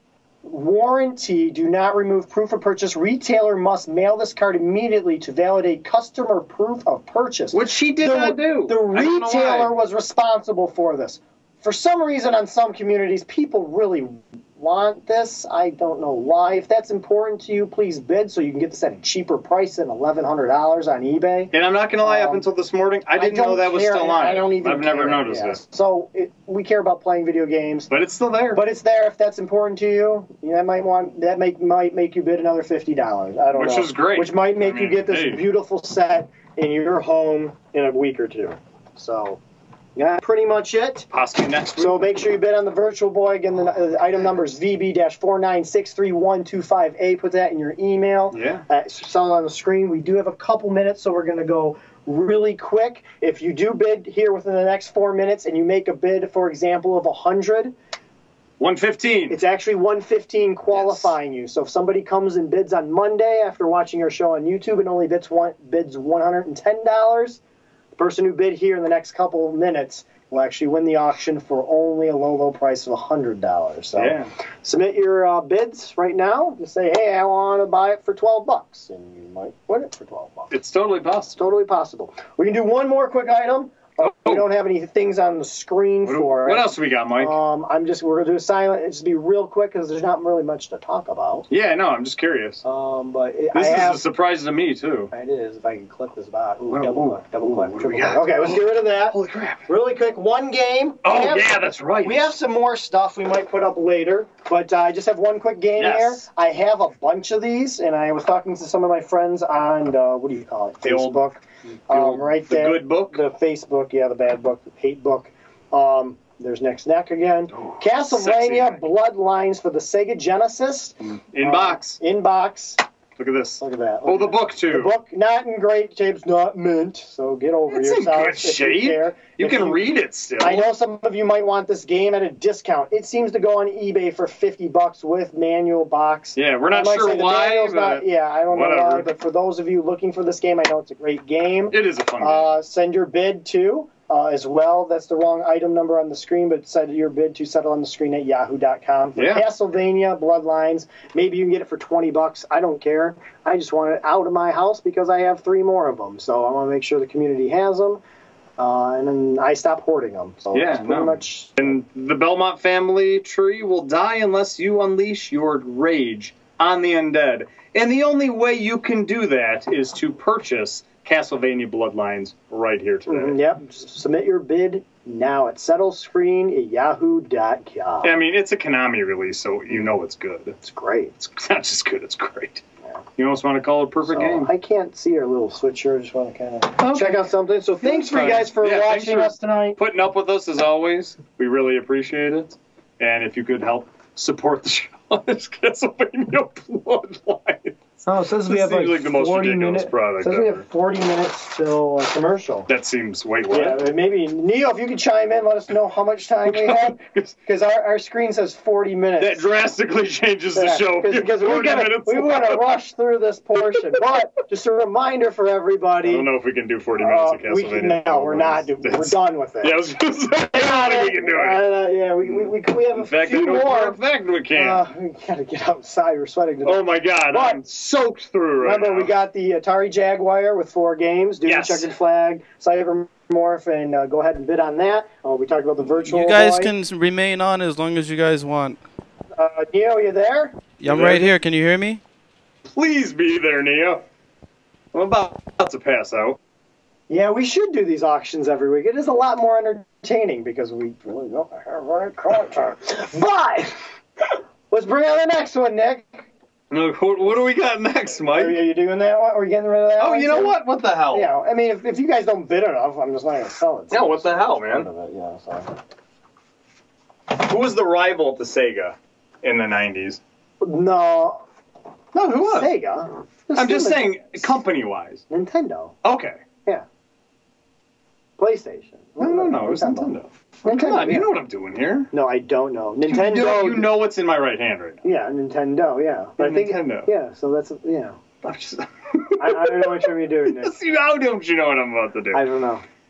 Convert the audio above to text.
warranty. Do not remove proof of purchase. Retailer must mail this card immediately to validate customer proof of purchase. Which she did the, not do. The I don't know why. retailer was responsible for this. For some reason, on some communities, people really want this. I don't know why. If that's important to you, please bid so you can get this at a cheaper price than $1,100 on eBay. And I'm not gonna lie. up Um, until this morning, I didn't don't know that was care, still on. I don't even I've never care, noticed yeah. this, So it, we care about playing video games. but it's still there. But it's there if that's important to you. You That might want that make might make you bid another fifty dollars. I don't Which know. is great. Which might make I you mean, get this hey. beautiful set in your home in a week or two. So, yeah, pretty much it. Possibly next week. So make sure you bid on the Virtual Boy. Again, the uh, item number is VB-4963125A. Put that in your email. Yeah. Uh, it's shown on the screen. We do have a couple minutes, so we're going to go really quick. If you do bid here within the next four minutes and you make a bid, for example, of 100 115. it's actually 115 qualifying you. So if somebody comes and bids on Monday after watching our show on YouTube and only bids one bids $110, the person who bid here in the next couple of minutes will actually win the auction for only a low low price of $100. So Yeah. submit your uh, bids right now. Just say, "Hey, I want to buy it for 12 bucks." And you might win it for 12 bucks. It's totally possible. Totally possible. We can do one more quick item. Uh, We don't have any things on the screen Oh. What, for what it. else we got, Mike? Um, I'm just we're gonna do a silent. It's be real quick because there's not really much to talk about. yeah, no, I'm just curious. Um, but it, This I is have, a surprise to me too. it is if I can click this box. Ooh, Well, double ooh, click, double click, what do triple we click. got? Okay, let's get rid of that. Holy crap! Really quick, one game. Oh We have- yeah, that's right. We have some more stuff we might put up later, but uh, I just have one quick game Yes. here. I have a bunch of these, and I was talking to some of my friends on uh, what do you call it? The old- Facebook. The um, old- right the there. good book. The Facebook, yeah, the bad book, the hate book. Um, there's next neck again. Oh, Castlevania sexy. Bloodlines for the Sega Genesis. Inbox. Uh, inbox. Look at this. Look at that. Oh, the Look at book too. that. The book not in great shape, not mint. So get over It's in yourself. good if you shape. care. You If can read it still. I know some of you might want this game at a discount. It seems to go on eBay for 50 bucks with manual box. Yeah, we're not Like I sure said, the why, manual's but not- yeah, I don't know why, whatever. but for those of you looking for this game, I know it's a great game. it is a fun. Uh, send your Uh, bid to uh, as well. That's the wrong item number on the screen, but set your bid to settle on the screen at yahoo.com. For Yeah. Castlevania Bloodlines, maybe you can get it for 20 bucks. I don't care. I just want it out of my house because I have three more of them. So I want to make sure the community has them. Uh, and then I stop hoarding them. So Yeah, that's pretty no. much And the Belmont family tree will die unless you unleash your rage on the undead. And the only way you can do that is to purchase Castlevania Bloodlines right here today. Mhm, Yep. S- Submit your bid now at settlescreen at yahoo.com. I mean, it's a Konami release, so you know it's good. It's great. It's not just good, it's great. Yeah. You almost want to call it a perfect So, game. I can't see your little sweatshirt. I just want to kind of check out something. So thanks for you guys for Yeah, thanks watching for- us tonight. Putting up with us as always, we really appreciate it. And if you could help support the show on this Castlevania Bloodlines. Oh, it says This we have seems like, like the most 40 ridiculous minutes. product says we ever. have 40 minutes till a commercial. That seems way wild. Yeah, but maybe Neil, if you could chime in, let us know how much time we have because our, our screen says 40 minutes. that drastically changes the show. because we 40 minutes want to left. rush through this portion. But just a reminder for everybody. I don't know if we can do 40 minutes of Uh, we Castlevania. can- no, we're not. Dude, we're That's- done with it. Yeah, I was gonna say, I don't think we can do it. Uh, yeah, we, we, we, we have In a fact, I few know for a more. fact we can. Uh, we gotta get outside. We're sweating to oh my god, I'm but- soaked through right Remember, now. we got the Atari Jaguar with four games: Doom, Yes. Checkered Flag, Cybermorph, and uh, go ahead and bid on that. Uh, we talked about the virtual. You guys Boy. can s- remain on as long as you guys want. Uh, Neo, you there? Yeah, I'm there? right here. Can you hear me? Please be there, Neo. I'm about to pass out. Yeah, we should do these auctions every week. It is a lot more entertaining because we really don't have any content. But let's bring on the next one, Nick. Look, what, what do we got next, Are Mike? you, are you doing that one? Are you getting rid of that? Oh, one you know too? what? What the hell? You know, I mean, if, if you guys don't bid enough, I'm just not gonna sell it. No, Oh, what the hell, man? Yeah, so. Who was the rival to Sega in the 90s? No, No, who was? Sega. Uh, I'm just Nintendo. saying, company wise. Nintendo, Okay. PlayStation. No, no, no. It was Nintendo. Nintendo. Come on, yeah. you know what I'm doing here. No, I don't know. You Nintendo. know, you know what's in my right hand right now. Yeah, Nintendo. Yeah, but I think Nintendo. Yeah, so that's yeah. I'm just, I, I don't know what you're doing. Nick. Just, you- how don't you know what I'm about to do? I don't know.